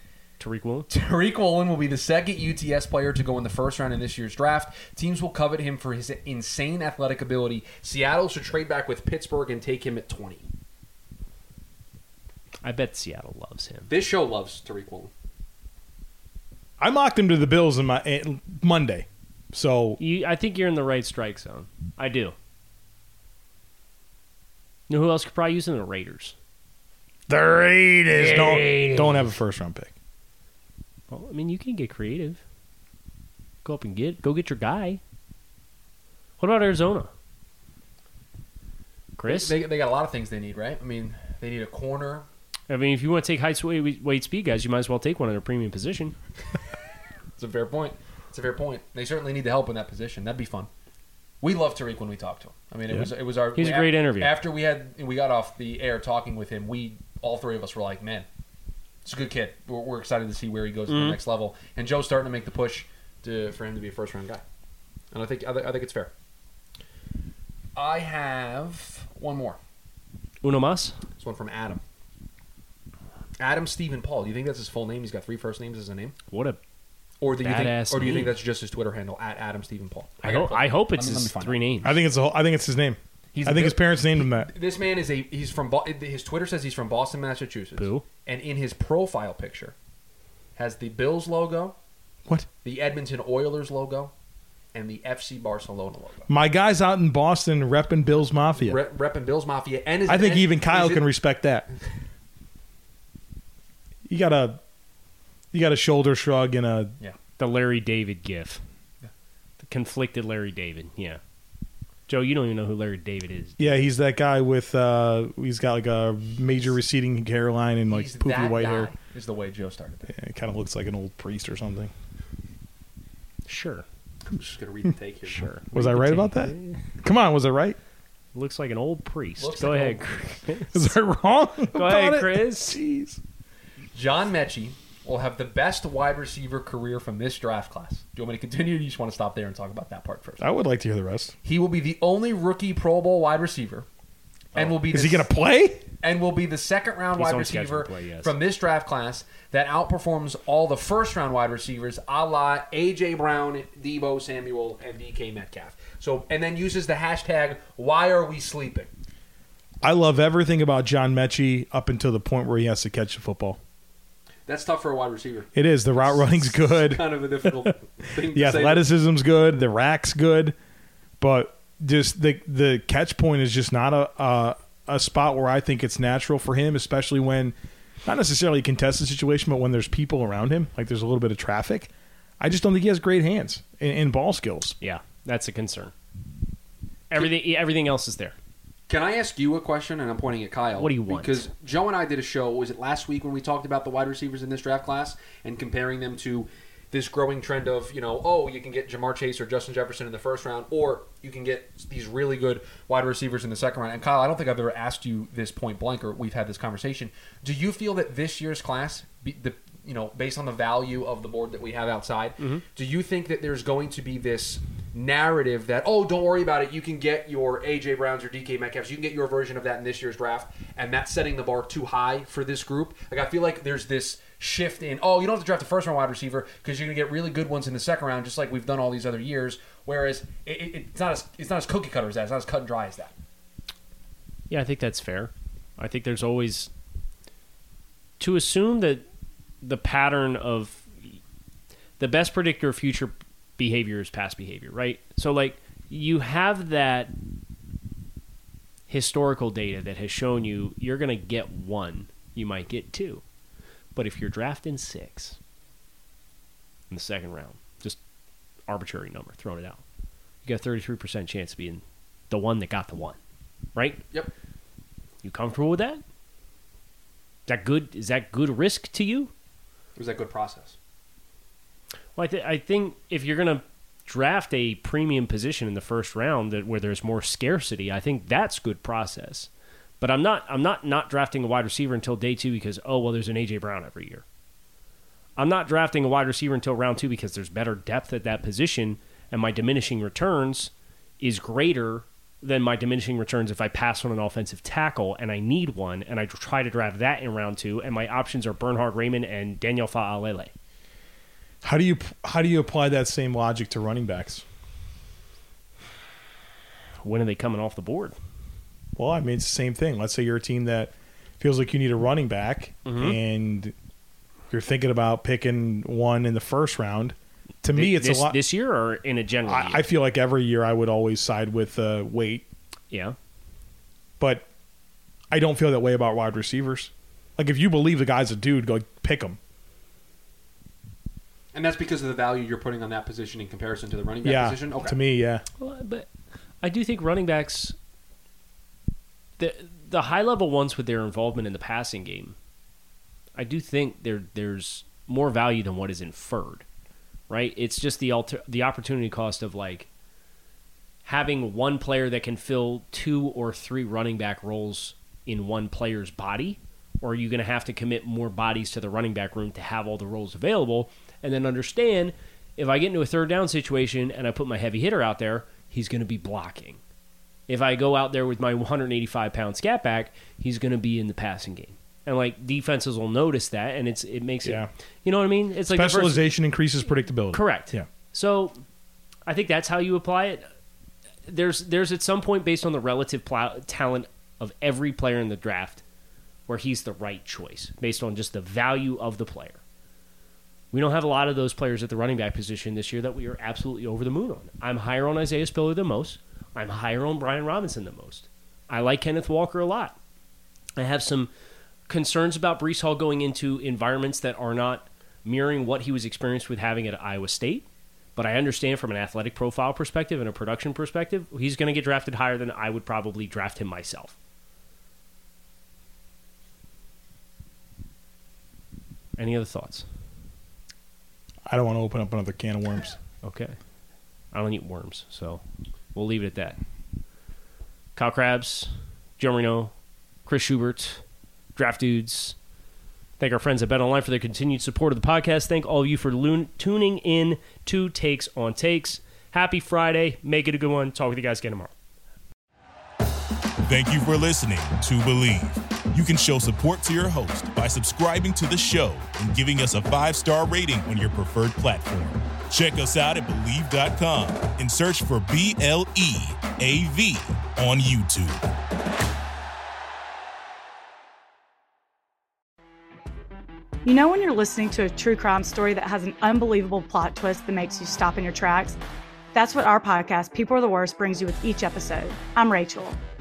Tariq Woolen. Tariq Woolen will be the second UTS player to go in the first round in this year's draft. Teams will covet him for his insane athletic ability. Seattle should trade back with Pittsburgh and take him at 20. I bet Seattle loves him. This show loves Tariq Woolen. I mocked him to the Bills in my eh, Monday. So You, I think you're in the right strike zone. I do. You know who else could probably use him? The Raiders. the Raiders don't don't have a first round pick. Well, I mean, you can get creative. Go up and get go get your guy. What about Arizona? Chris, They, they got a lot of things they need, right? I mean, they need a corner. I mean, if you want to take height, weight, weight, speed guys, you might as well take one at a premium position. It's a fair point. It's a fair point. They certainly need the help in that position. That'd be fun. We love Tariq when we talk to him. I mean, it Yeah. was it was our. He's a af- great interview. After we had we got off the air talking with him, we all three of us were like, man, it's a good kid. We're, we're excited to see where he goes to Mm-hmm. the next level. And Joe's starting to make the push to for him to be a first round guy. And I think I, thi- I think it's fair. I have one more. Uno mas. This one from Adam. Adam Stephen Paul. Do you think that's his full name? He's got three first names as a name. What a Or do you think, Badass or do you think name. that's just his Twitter handle at Adam Stephen Paul? I hope, I hope it's Let me- let me his find three out. names. I think it's a whole, I think it's his name. He's I think a- his parents named him that. This man is a he's from Bo- his Twitter says he's from Boston, Massachusetts. Boo. And in his profile picture has the Bills logo, What? the Edmonton Oilers logo, and the FC Barcelona logo. My guys out in Boston repping Bills Mafia. Re- repping Bills Mafia and his, I think and- even Kyle is it- can respect that. You got a you got a shoulder shrug and a The Larry David gif. The conflicted Larry David, yeah. Joe, you don't even know who Larry David is. yeah, he's that guy with uh he's got like a major receding hairline and like he's poofy that white guy, hair. is the way Joe started. That. Yeah, it kind of looks like an old priest or something. Sure, I'm just gonna read the take here. sure. Was I right about that? Come on, was I right? Looks like an old priest. Looks Go like ahead, old- Chris. Is I wrong? Go ahead, about it? Chris. Jeez. John Mechie will have the best wide receiver career from this draft class. Do you want me to continue? Or do you just want to stop there and talk about that part first? I would like to hear the rest. He will be the only rookie Pro Bowl wide receiver, Oh. and will be Is the he going to play? and will be the second round He's wide on schedule receiver to play, yes. from this draft class that outperforms all the first round wide receivers, a la AJ Brown, Debo Samuel, and DK Metcalf. So, and then uses the hashtag Why Are We Sleeping? I love everything about John Mechie up until the point where he has to catch the football. That's tough for a wide receiver. It is the route running's good. Kind of a difficult thing. the to say. athleticism's good, the rack's good, but just the the catch point is just not a a, a spot where I think it's natural for him, especially when not necessarily a contested situation, but when there's people around him, like there's a little bit of traffic. I just don't think he has great hands and, and ball skills. Yeah, that's a concern. Everything, everything else is there. Can I ask you a question? And I'm pointing at Kyle. What do you want? Because Joe and I did a show. Was it last week when we talked about the wide receivers in this draft class and comparing them to this growing trend of you know, oh, you can get Jamar Chase or Justin Jefferson in the first round, or you can get these really good wide receivers in the second round. And Kyle, I don't think I've ever asked you this point blank, or we've had this conversation. Do you feel that this year's class, be, the you know, based on the value of the board that we have outside, do you think that there's going to be this narrative that oh, don't worry about it, you can get your AJ Browns or DK Metcalfs, you can get your version of that in this year's draft, and that's setting the bar too high for this group? Like I feel like there's this shift in oh, you don't have to draft a first round wide receiver because you're gonna get really good ones in the second round, just like we've done all these other years. Whereas it, it, it's not as it's not as cookie cutter as that, it's not as cut and dry as that. Yeah, I think that's fair. I think there's always to assume that the pattern of the best predictor of future behavior is past behavior, right? So like you have that historical data that has shown you you're going to get one, you might get two. But if you're drafting 6 in the second round, just arbitrary number, throwing it out. You got a 33% chance of being the one that got the one, right? Yep. You comfortable with that? Is that good? Is that good risk to you? It was that good process. Well, I, th- I think if you're going to draft a premium position in the first round that where there's more scarcity, I think that's good process. But I'm not I'm not not drafting a wide receiver until day two because oh well there's an AJ Brown every year. I'm not drafting a wide receiver until round two because there's better depth at that position and my diminishing returns is greater than my diminishing returns if I pass on an offensive tackle and I need one and I try to draft that in round two and my options are Bernhard Raymond and Daniel Faalele. How do you how do you apply that same logic to running backs? When are they coming off the board? Well, I mean, it's the same thing. Let's say you're a team that feels like you need a running back Mhm. and you're thinking about picking one in the first round. To me, it's this, a lot. this year or in a general. year? I, I feel like every year I would always side with uh, weight, yeah. but I don't feel that way about wide receivers. Like, if you believe the guy's a dude, go pick him. And that's because of the value you're putting on that position in comparison to the running back yeah. position. Okay. To me, yeah. Well, but I do think running backs, the the high level ones with their involvement in the passing game, I do think there there's more value than what is inferred, right? It's just the alter, the opportunity cost of like having one player that can fill two or three running back roles in one player's body, or are you going to have to commit more bodies to the running back room to have all the roles available? And then understand if I get into a third down situation and I put my heavy hitter out there, he's going to be blocking. If I go out there with my 185 pound scat back, he's going to be in the passing game. And like defenses will notice that, and it's it makes Yeah. it, you know what I mean? It's like the vers- Specialization increases predictability. Correct. Yeah. So, I think that's how you apply it. There's there's at some point based on the relative pl- talent of every player in the draft, where he's the right choice based on just the value of the player. We don't have a lot of those players at the running back position this year that we are absolutely over the moon on. I'm higher on Isaiah Spiller than most. I'm higher on Brian Robinson than most. I like Kenneth Walker a lot. I have some concerns about Brees Hall going into environments that are not mirroring what he was experienced with having at Iowa State. But I understand from an athletic profile perspective and a production perspective, he's going to get drafted higher than I would probably draft him myself. Any other thoughts? I don't want to open up another can of worms. Okay. I don't eat worms, so we'll leave it at that. Kyle Krabs, Joe Marino, Chris Schubert, Draft Dudes. Thank our friends at Bet Online for their continued support of the podcast. Thank all of you for loon- tuning in to Takes on Takes. Happy Friday. Make it a good one. Talk with you guys again tomorrow. Thank you for listening to Believe. You can show support to your host by subscribing to the show and giving us a five star rating on your preferred platform. Check us out at Believe.com and search for B L E A V on YouTube. You know, when you're listening to a true crime story that has an unbelievable plot twist that makes you stop in your tracks? That's what our podcast, People Are the Worst, brings you with each episode. I'm Rachel.